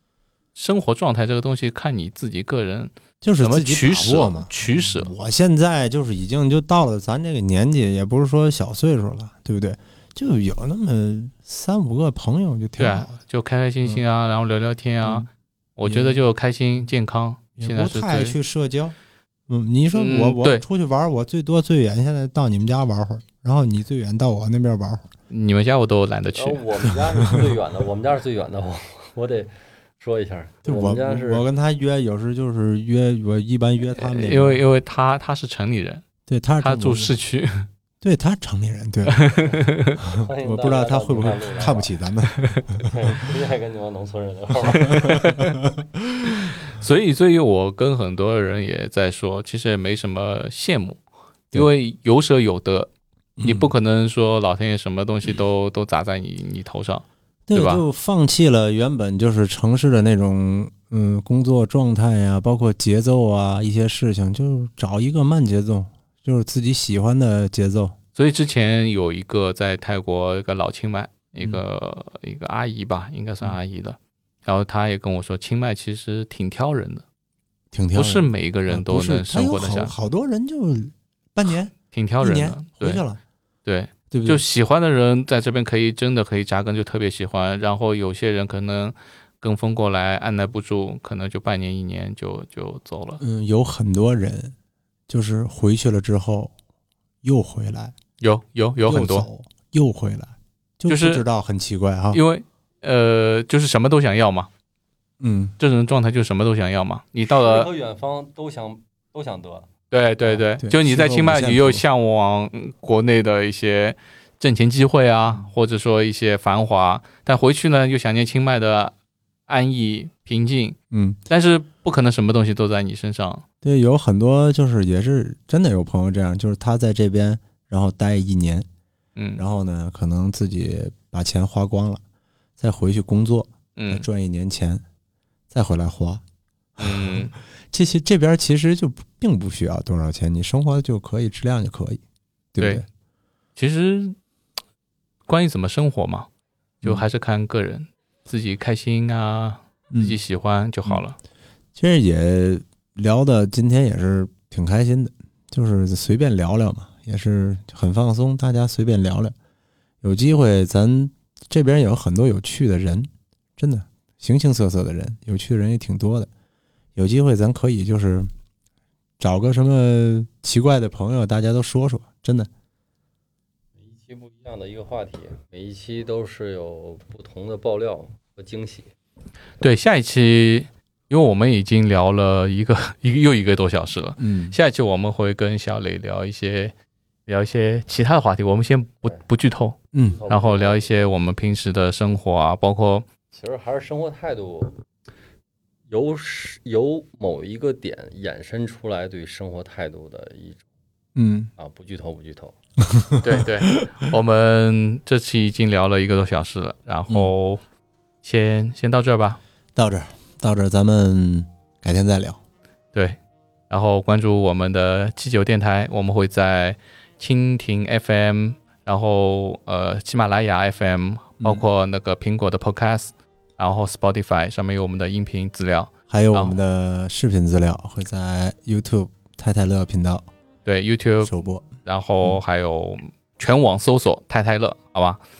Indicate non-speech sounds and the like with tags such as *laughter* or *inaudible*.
生活状态这个东西看你自己个人就是怎么自己取把握舍嘛，。嗯取舍，我现在就是已经就到了咱这个年纪，也不是说小岁数了，对不对？就有那么三五个朋友就挺对好啊的，，就开开心心啊，然后聊聊天啊，嗯我觉得就开心健康，现也在不是太最去社交。嗯，你说嗯我我对出去玩，我最多最远现在到你们家玩会儿，然后你最远到我那边玩会儿。你们家我都懒得去然后，我们家是最远的，我们家是最远的，我我得说一下，对我我们家是我跟他约，有时就是约我一般约呃他们那边，因为因为他他是城里人，对呃他是他中住国人市，区，对他是城里人， *laughs* 对，欢迎我大不知道家他到会不会宁夏路来看不 *laughs* 起 *laughs* 咱们。玩儿，不愿意跟你们农村人 *laughs* 玩儿。所以所以我跟很多人也在说，其实也没什么羡慕，对因为有舍有得。你不嗯可能说老天爷什么东西都都砸在你你头上，对对吧就放弃了原本就是城市的那种嗯工作状态呀、包括节奏啊一些事情，就找一个慢节奏，就是自己喜欢的节奏。所以之前有一个在泰国一个老清迈，一个、嗯一个阿姨吧，应该算阿姨了。然后她也跟我说，清迈其实挺挑人的，挺挑不人是每一个啊人不都是能他生有活得好下，好多人就半年、挺挑一人年的。回去对了，对，对不就对？喜欢的人在这边可以真的可以扎根，就特别喜欢。然后有些人可能跟风过来，按耐不住，可能就半年一年就就走了。嗯，有很多人就是回去了之后又回来，有有有很又多，走又回来，就就是不知道很奇怪哈。因为呃，就是什么都想要嘛，嗯，这种状态就什么都想要嘛。你到了诗和远方都想都想得，对对对，对就你在清迈，适合无你线又谱向往嗯国内的一些挣钱机会啊，或者说一些繁华，但回去呢又想念清迈的安逸平静，嗯，但是不可能什么东西都在你身上。对，有很多就是也是真的有朋友这样，就是他在这边然后待一年，嗯，然后呢，可能自己把钱花光了，再回去工作，再嗯赚一年钱，再回来花。嗯这些这边其实就并不需要多少钱，你生活就可以，质量就可以，对不对？其实关于怎么生活嘛，就还是看个人，自己开心啊，自己喜欢就好了。嗯其实也聊的今天也是挺开心的，就是随便聊聊嘛，也是很放松，大家随便聊聊。有机会，咱这边有很多有趣的人，真的形形色色的人，有趣的人也挺多的。有机会，咱可以就是找个什么奇怪的朋友，大家都说说，真的。每一期不一样的一个话题，每一期都是有不同的爆料和惊喜。对，下一期，因为我们已经聊了一个 *laughs* 一个又一个多小时了，嗯，下一期我们会跟小磊聊一些聊一些其他的话题，我们先不不剧透，嗯，然后聊一些我们平时的生活啊，包括其实还是生活态度，由是由某一个点衍生出来对生活态度的一种嗯，啊，不剧透不剧透，对对， *laughs* 我们这期已经聊了一个多小时了，然后先、先到这儿吧。到这儿，到这儿，咱们改天嗯再聊。对，然后关注我们的七九电台，我们会在蜻蜓 FM，然后呃喜马拉雅 FM，包嗯括那个苹果的 Podcast，、然后 Spotify 上面有我们的音频资料。嗯还有我们的视频资料会在 YouTube 太太乐频道对 YouTube，首播。然后还有全网搜索“太太乐”，好吧？